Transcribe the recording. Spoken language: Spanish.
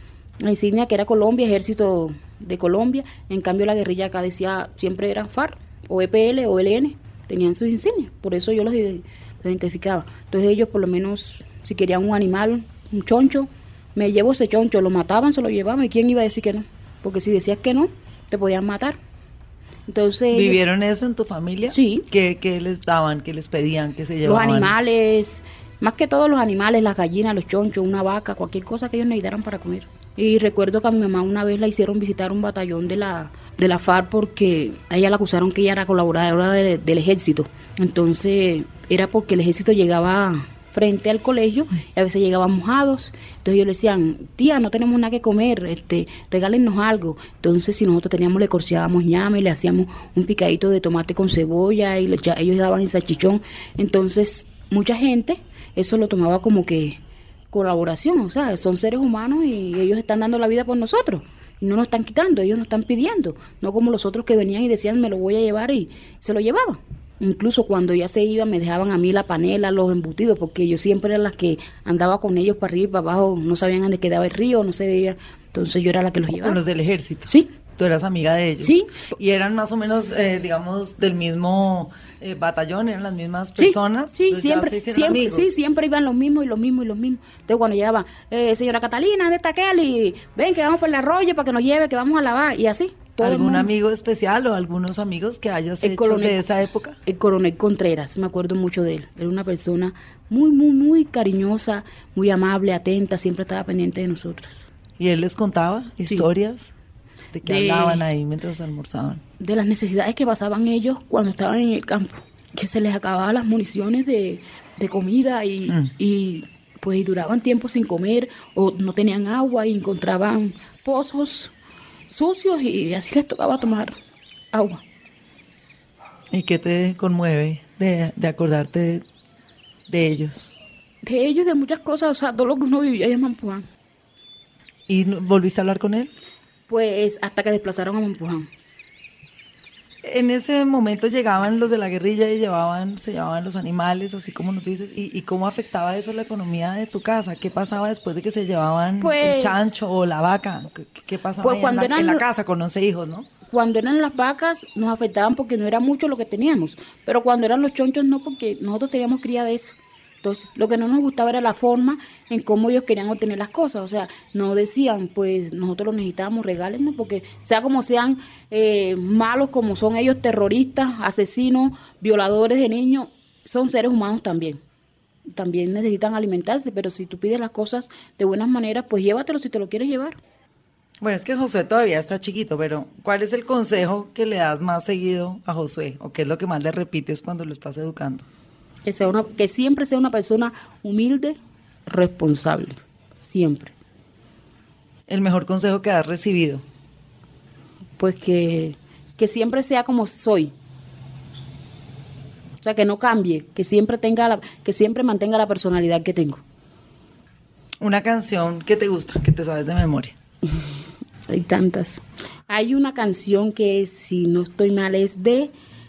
la insignia que era Colombia, Ejército de Colombia, en cambio la guerrilla acá decía siempre era FARC o EPL o LN, tenían sus insignias, por eso yo los, identificaba. Entonces ellos por lo menos si querían un animal, un choncho, me llevo ese choncho, lo mataban, se lo llevaban y quién iba a decir que no, porque si decías que no, te podían matar. Entonces, ¿Vivieron eso en tu familia? Sí. ¿Qué, qué les daban, qué les pedían, qué se llevaban? Los animales, más que todos los animales, las gallinas, los chonchos, una vaca, cualquier cosa que ellos necesitaran para comer. Y recuerdo que a mi mamá una vez la hicieron visitar un batallón de la, de la FARC porque a ella la acusaron que ella era colaboradora del ejército. Entonces era porque el ejército llegaba frente al colegio y a veces llegaban mojados. Entonces ellos le decían, tía, no tenemos nada que comer, este, regálenos algo. Entonces si nosotros teníamos, le corseábamos ñame, le hacíamos un picadito de tomate con cebolla y ellos daban el salchichón. Entonces mucha gente eso lo tomaba como que colaboración, o sea, son seres humanos y ellos están dando la vida por nosotros y no nos están quitando, ellos nos están pidiendo, no como los otros que venían y decían me lo voy a llevar y se lo llevaban. Incluso cuando ya se iba me dejaban a mí la panela, los embutidos, porque yo siempre era la que andaba con ellos para arriba y para abajo, no sabían dónde quedaba el río, no sé, veía, entonces yo era la que los llevaba. Con los del ejército. Sí. Tú eras amiga de ellos. Sí. Y eran más o menos, eh, digamos, del mismo eh, batallón, eran las mismas personas. Sí, siempre, siempre, sí, siempre iban los mismos y los mismos y los mismos. Entonces cuando llegaban, eh, señora Catalina, ¿dónde está Kelly? Ven que vamos por el arroyo para que nos lleve, que vamos a lavar y así. ¿Algún amigo especial o algunos amigos que hayas el hecho de esa época? El coronel Contreras, me acuerdo mucho de él. Era una persona muy, muy, muy cariñosa, muy amable, atenta, siempre estaba pendiente de nosotros. ¿Y él les contaba historias? ¿De qué hablaban ahí mientras almorzaban? De las necesidades que pasaban ellos cuando estaban en el campo. que se les acababan las municiones de, de comida y, Mm. y pues y duraban tiempo sin comer o no tenían agua y encontraban pozos sucios y así les tocaba tomar agua. ¿Y qué te conmueve de, de acordarte de, de ellos? De ellos de muchas cosas, o sea, todo lo que uno vivía allá en Mampuján. ¿Y volviste a hablar con él? Pues hasta que desplazaron a Mampuján. En ese momento llegaban los de la guerrilla y llevaban, se llevaban los animales, así como nos dices, y, y cómo afectaba eso la economía de tu casa. ¿Qué pasaba después de que se llevaban el Pues- chancho o la vaca? ¿Qué, qué pasaba Pues ahí en, cuando la, eran en la casa con 11 hijos, no? Cuando eran las vacas nos afectaban porque no era mucho lo que teníamos, pero cuando eran los chonchos no porque nosotros teníamos cría de eso. Lo que no nos gustaba era la forma en cómo ellos querían obtener las cosas. O sea, no decían, pues nosotros lo necesitábamos, regálenos, porque sea como sean eh, malos, como son ellos terroristas, asesinos, violadores de niños, son seres humanos también. También necesitan alimentarse, pero si tú pides las cosas de buenas maneras, pues llévatelo si te lo quieres llevar. Bueno, es que Josué todavía está chiquito, pero ¿cuál es el consejo que le das más seguido a Josué? ¿O qué es lo que más le repites cuando lo estás educando? Que sea una que siempre sea una persona humilde responsable siempre El mejor consejo que has recibido. pues que que siempre sea como soy o sea que no cambie que siempre tenga la, que siempre mantenga la personalidad que tengo Una canción que te gusta, que te sabes de memoria. hay tantas hay una canción que si no estoy mal es de